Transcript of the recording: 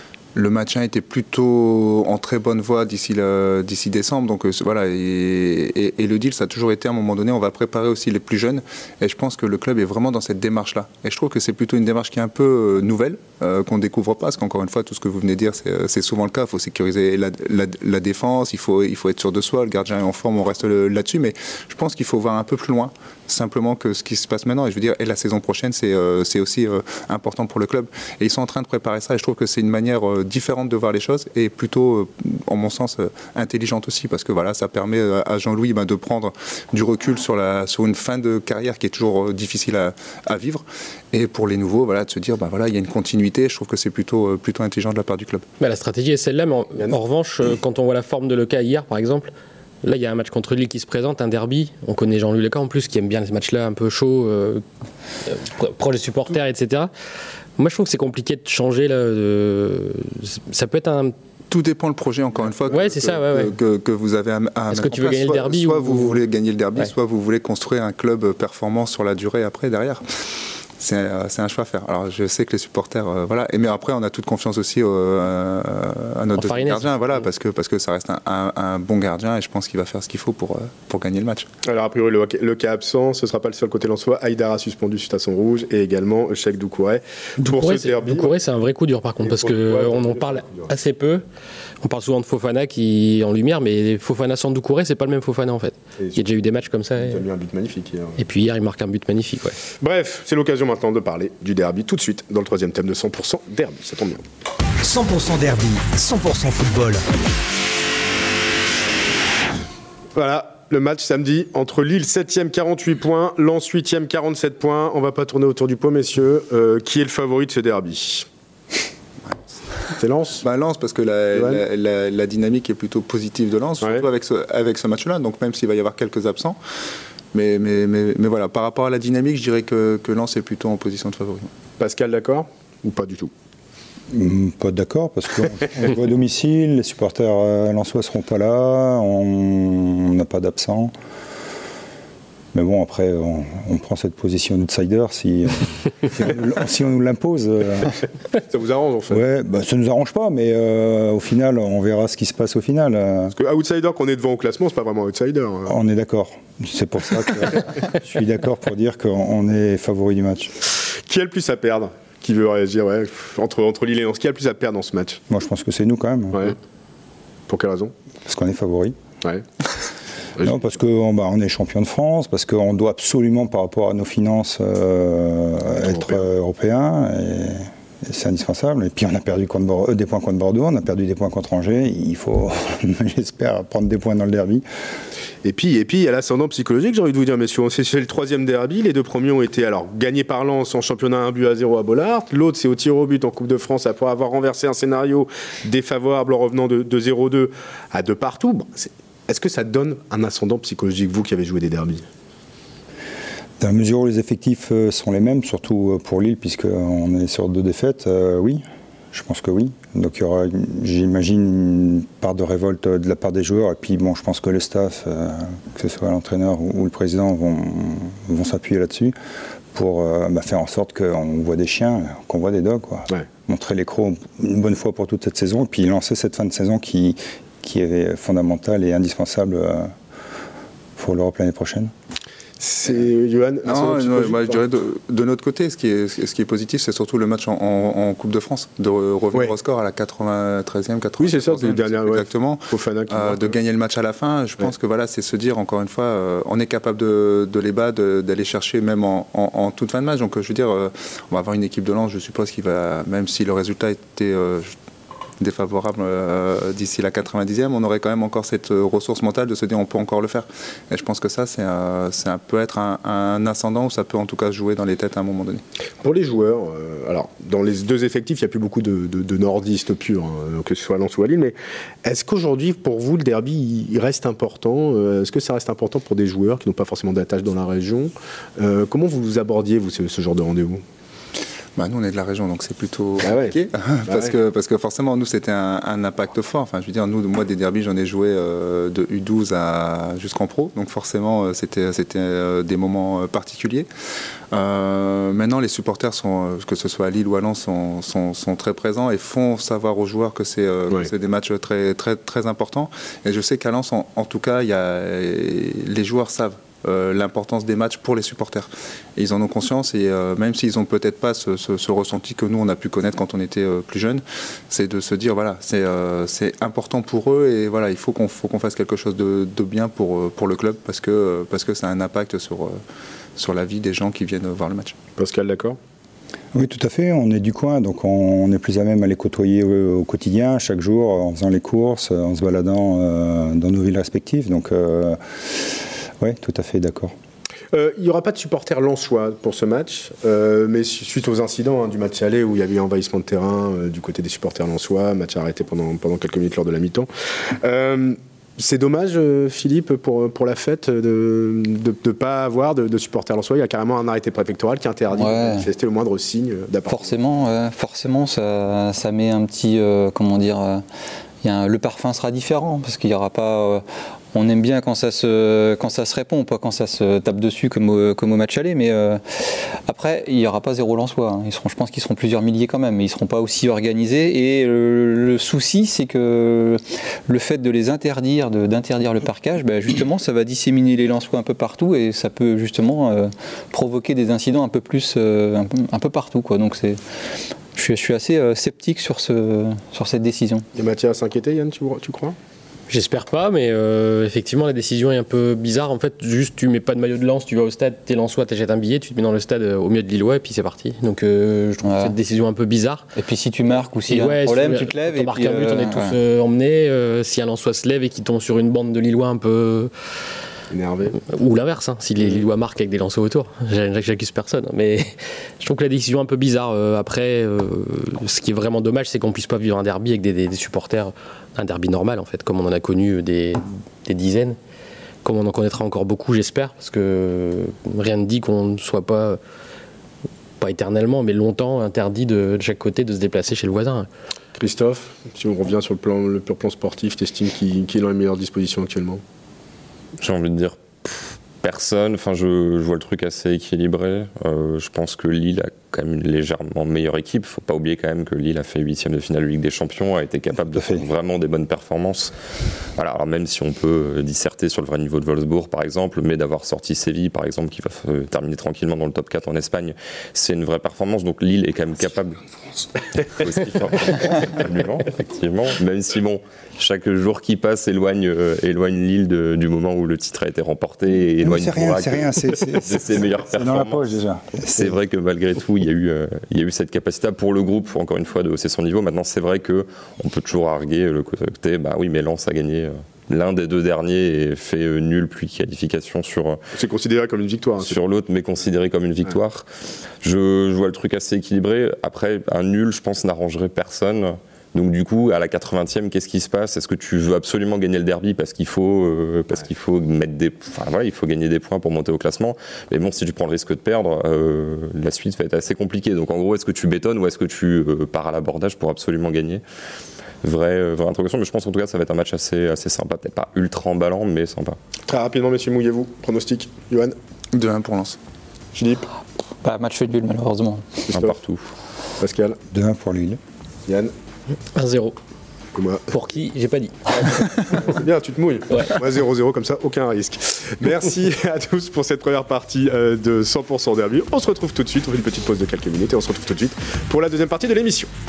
le match était plutôt en très bonne voie d'ici d'ici décembre. Donc euh, voilà, et, le deal, ça a toujours été à un moment donné, on va préparer aussi les plus jeunes. Et je pense que le club est vraiment dans cette démarche-là. Et je trouve que c'est plutôt une démarche qui est un peu euh, nouvelle, euh, qu'on découvre pas, parce qu'encore une fois, tout ce que vous venez de dire, c'est souvent le cas. Il faut sécuriser la, défense, il faut, il faut être sûr de soi. Le gardien est en forme, on reste là-dessus. Mais je pense qu'il faut voir un peu plus loin simplement que ce qui se passe maintenant. Et je veux dire, et la saison prochaine, c'est aussi important pour le club. Et ils sont en train de préparer ça. Et je trouve que c'est une manière différente de voir les choses et plutôt, euh, en mon sens, euh, intelligente aussi parce que voilà, ça permet euh, à Jean-Louis ben, de prendre du recul sur, la, sur une fin de carrière qui est toujours difficile à, à vivre et pour les nouveaux, voilà, de se dire, ben voilà, il y a une continuité. Je trouve que c'est plutôt, plutôt intelligent de la part du club. Mais la stratégie est celle-là, mais en, revanche, quand on voit la forme de Leca hier, par exemple, Là, il y a un match contre Lille qui se présente, un derby. On connaît Jean-Louis Leca en plus, qui aime bien ces matchs-là, un peu chauds, euh, proche des supporters, etc. Moi, je trouve que c'est compliqué de changer. Là, Ça peut être un tout dépend le projet, encore une fois, que, c'est ça, que, vous avez à, Est-ce que tu veux gagner le derby Soit vous voulez gagner le derby, soit vous voulez construire un club performant sur la durée après, derrière. C'est un choix à faire. Alors je sais que les supporters, voilà. Et mais après, on a toute confiance aussi à notre gardien, voilà, parce que parce que ça reste un, bon gardien et je pense qu'il va faire ce qu'il faut pour pour gagner le match. Alors a priori le, cas absent, ce sera pas le seul côté Lensois. Aïdara suspendu suite à son rouge et également Cheikh Doucouré. Doucouré, c'est un vrai coup dur par contre parce que on en parle assez peu. On parle souvent de Fofana qui en lumière, mais Fofana sans Doucouré, c'est pas le même Fofana en fait. Il y a déjà eu des matchs comme ça. Il a mis un but magnifique hier. Et puis hier, il marque un but magnifique. Bref, c'est l'occasion maintenant de parler du derby tout de suite dans le troisième thème de 100% derby. Ça tombe bien. 100% derby, 100% football. Voilà, le match samedi entre Lille 7e 48 points, Lens 8e 47 points. On va pas tourner autour du pot, messieurs. Euh, qui est le favori de ce derby? C'est Lens bah, Lens, parce que la, dynamique est plutôt positive de Lens, surtout avec ce, avec ce match-là. Donc, même s'il va y avoir quelques absents. Mais, mais, mais, mais, voilà, par rapport à la dynamique, je dirais que, que Lens est plutôt en position de favori. Pascal, d'accord? Ou pas du tout hmm, pas d'accord, parce qu'on joue à domicile, les supporters euh, lensois ne seront pas là, on n'a pas d'absents. Mais bon, après, on, prend cette position d'outsider si, si, on, nous l'impose. Euh. ça vous arrange en fait Ouais, bah, ça nous arrange pas, mais euh, au final, on verra ce qui se passe au final. Parce que outsider qu'on est devant au classement, c'est pas vraiment outsider. Hein. On est d'accord. C'est pour ça que je suis d'accord pour dire qu'on est favori du match. Qui a le plus à perdre Qui veut réagir ouais. entre, entre Lille et Lens, qui a le plus à perdre dans ce match? Moi, je pense que c'est nous quand même. Ouais. Pour quelle raison? Parce qu'on est favori. Ouais. Non, parce qu'on bah, on est champion de France, parce qu'on doit absolument, par rapport à nos finances, euh, être européen. et, c'est indispensable. Et puis on a perdu contre euh, des points contre Bordeaux, on a perdu des points contre Angers. Il faut, j'espère, prendre des points dans le derby. Et puis, et puis, il y a l'ascendant psychologique, j'ai envie de vous dire, messieurs. C'est le troisième derby. Les deux premiers ont été alors gagnés par Lens en championnat 1 but à 0 à Bollard. L'autre, c'est au tir au but en Coupe de France après avoir renversé un scénario défavorable en revenant de, 0-2 à 2 partout. Est-ce que ça donne un ascendant psychologique, vous qui avez joué des derbies? Dans la mesure où les effectifs euh, sont les mêmes, surtout euh, pour Lille, puisqu'on est sur deux défaites, euh, oui, je pense que oui. Donc il y aura, j'imagine, une part de révolte de la part des joueurs. Et puis bon, je pense que le staff, que ce soit l'entraîneur ou, le président, vont, vont s'appuyer là-dessus pour bah, faire en sorte qu'on voit des chiens, qu'on voit des dogs. Quoi. Montrer les crocs une bonne fois pour toute cette saison, et puis lancer cette fin de saison qui, qui est fondamental et indispensable euh, pour l'Europe l'année prochaine c'est Johan Non, je dirais de, notre côté, ce qui est, ce qui est positif, c'est surtout le match en, Coupe de France, de revenir au score à la 93e, 94e. Oui, c'est ça, c'est exactement. Euh, de gagner le match à la fin. Je pense que voilà, c'est se dire encore une fois, euh, on est capable de, les battre, d'aller chercher même en, toute fin de match. Donc je veux dire, on va avoir une équipe de lance, je suppose, qui va, même si le résultat était défavorable euh, d'ici la 90e, on aurait quand même encore cette euh, ressource mentale de se dire on peut encore le faire. Et je pense que ça, c'est un, peut être un, ascendant ou ça peut en tout cas jouer dans les têtes à un moment donné. Pour les joueurs, euh, alors dans les deux effectifs, il n'y a plus beaucoup de, nordistes purs, hein, que ce soit Lens ou à Lille, mais est-ce qu'aujourd'hui, pour vous, le derby, il reste important Est-ce que ça reste important pour des joueurs qui n'ont pas forcément d'attache dans la région? Comment vous abordiez, vous, ce genre de rendez-vous? Bah, nous, on est de la région, donc c'est plutôt bah compliqué. parce, bah que, parce que forcément, nous, c'était un, impact fort. Enfin, je veux dire, nous, moi, des derbies, j'en ai joué euh, de U12 à, jusqu'en pro. Donc forcément, euh, c'était, c'était euh, des moments particuliers. maintenant, les supporters, sont, que ce soit à Lille ou à Lens, sont, sont, sont très présents et font savoir aux joueurs que c'est, c'est des matchs très, très, très importants. Et je sais qu'à Lens, en, en tout cas, y a, les joueurs savent euh, l'importance des matchs pour les supporters. Et ils en ont conscience et euh, même s'ils n'ont peut-être pas ce, ressenti que nous on a pu connaître quand on était euh, plus jeune, c'est de se dire voilà c'est important pour eux et voilà il faut qu'on qu'on fasse quelque chose de, bien pour, pour le club parce que parce que ça a un impact sur sur la vie des gens qui viennent voir le match. Pascal d'accord? Oui, tout à fait. On est du coin, donc on, est plus à même à les côtoyer au, quotidien, chaque jour, en faisant les courses, en se baladant dans nos villes respectives. Donc, oui, tout à fait, d'accord. Euh, il n'y aura pas de supporters lensois pour ce match, euh, mais suite aux incidents hein, du match aller où il y avait envahissement de terrain euh, du côté des supporters lensois, match arrêté pendant, pendant quelques minutes lors de la mi-temps. c'est dommage, Philippe, pour, pour la fête de ne pas avoir de, supporters lensois. Il y a carrément un arrêté préfectoral qui interdit ouais. le moindre signe d'appartenance. Forcément, forcément ça, ça, met un petit. comment dire le parfum sera différent parce qu'il n'y aura pas on aime bien quand ça se, quand ça se répond, pas quand ça se tape dessus comme au, match aller. Mais euh, après, il n'y aura pas zéro Lensois. Hein. Ils seront, je pense qu'ils seront plusieurs milliers quand même, mais ils ne seront pas aussi organisés. Et le, souci, c'est que le fait de les interdire, d'interdire le parquage, ben, justement, ça va disséminer les Lensois un peu partout et ça peut justement euh, provoquer des incidents un peu plus, euh, un, peu, partout. Donc je suis, assez sceptique sur, ce, sur cette décision. Et Mathias s'inquiéter, Yann, tu crois? J'espère pas, mais euh, effectivement, la décision est un peu bizarre. En fait, juste, tu mets pas de maillot de lance, tu vas au stade, t'es lançois, t'achètes un billet, tu te mets dans le stade euh, au milieu de Lillois, et puis c'est parti. Donc, euh, je trouve cette décision un peu bizarre. Et puis, si tu marques ou s'il y a un problème, tu te lèves. et puis, un but, on est tous emmenés. si un lançois se lève et qu'il tombe sur une bande de Lillois un peu. Énervé. Ou l'inverse, hein, si les Lillois marquent avec des lancers autour. J'accuse personne. Mais je trouve que la décision est un peu bizarre. après, ce qui est vraiment dommage, c'est qu'on puisse pas vivre un derby avec des supporters un derby normal, en fait, comme on en a connu des, dizaines, comme on en connaîtra encore beaucoup, j'espère, parce que rien ne dit qu'on ne soit pas, pas éternellement, mais longtemps interdit de, chaque côté de se déplacer chez le voisin. Christophe, si on revient sur le, plan, le pur plan sportif, t'estimes qui, qui est dans les meilleures dispositions actuellement? J'ai envie de dire personne. Enfin, je, vois le truc assez équilibré. Euh, je pense que Lille a quand même une légèrement meilleure équipe. Faut pas oublier quand même que Lille a fait huitième de finale de Ligue des Champions, a été capable de faire vraiment des bonnes performances. Voilà, alors même si on peut disserter sur le vrai niveau de Wolfsburg par exemple, mais d'avoir sorti Séville par exemple qui va terminer tranquillement dans le top 4 en Espagne, c'est une vraie performance. Donc Lille est quand même capable. effectivement. Même si bon, chaque jour qui passe éloigne, euh, éloigne Lille du moment où le titre a été remporté et éloigne c'est rien, c'est rien, c'est ses meilleures performances. dans la poche déjà. C'est vrai que malgré tout, il y, a eu, euh, il y a eu cette capacité pour le groupe, encore une fois, de hausser son niveau. Maintenant, c'est vrai qu'on peut toujours arguer le côté, bah oui, mais Lens a gagné. Euh, l'un des deux derniers et fait euh, nul puis qualification sur. C'est considéré comme une victoire. Hein, sur l'autre, mais considéré comme une victoire. Je, je, vois le truc assez équilibré. Après, un nul, je pense, n'arrangerait personne. Donc du coup, à la 80e, qu'est-ce qui se passe? Est-ce que tu veux absolument gagner le derby parce qu'il faut, euh, parce qu'il faut mettre des, enfin voilà, il faut gagner des points pour monter au classement? Mais bon, si tu prends le risque de perdre, euh, la suite va être assez compliquée. Donc en gros, est-ce que tu bétonnes ou est-ce que tu euh, pars à l'abordage pour absolument gagner? Vraie, vraie introduction, mais je pense en tout cas ça va être un match assez, assez sympa. Peut-être pas ultra emballant, mais sympa. Très rapidement, messieurs, mouillez-vous. Pronostic, Johan? 2-1 pour Lens. Philippe? Pas match fait nul, malheureusement. Un partout. Pascal? 2-1 pour Lille. Yann? 1-0. Pour qui J'ai pas dit. C'est bien, tu te mouilles. Ouais. 0-0 comme ça, aucun risque. Merci à tous pour cette première partie euh, de 100% Derby. On se retrouve tout de suite, on fait une petite pause de quelques minutes et on se retrouve tout de suite pour la deuxième partie de l'émission.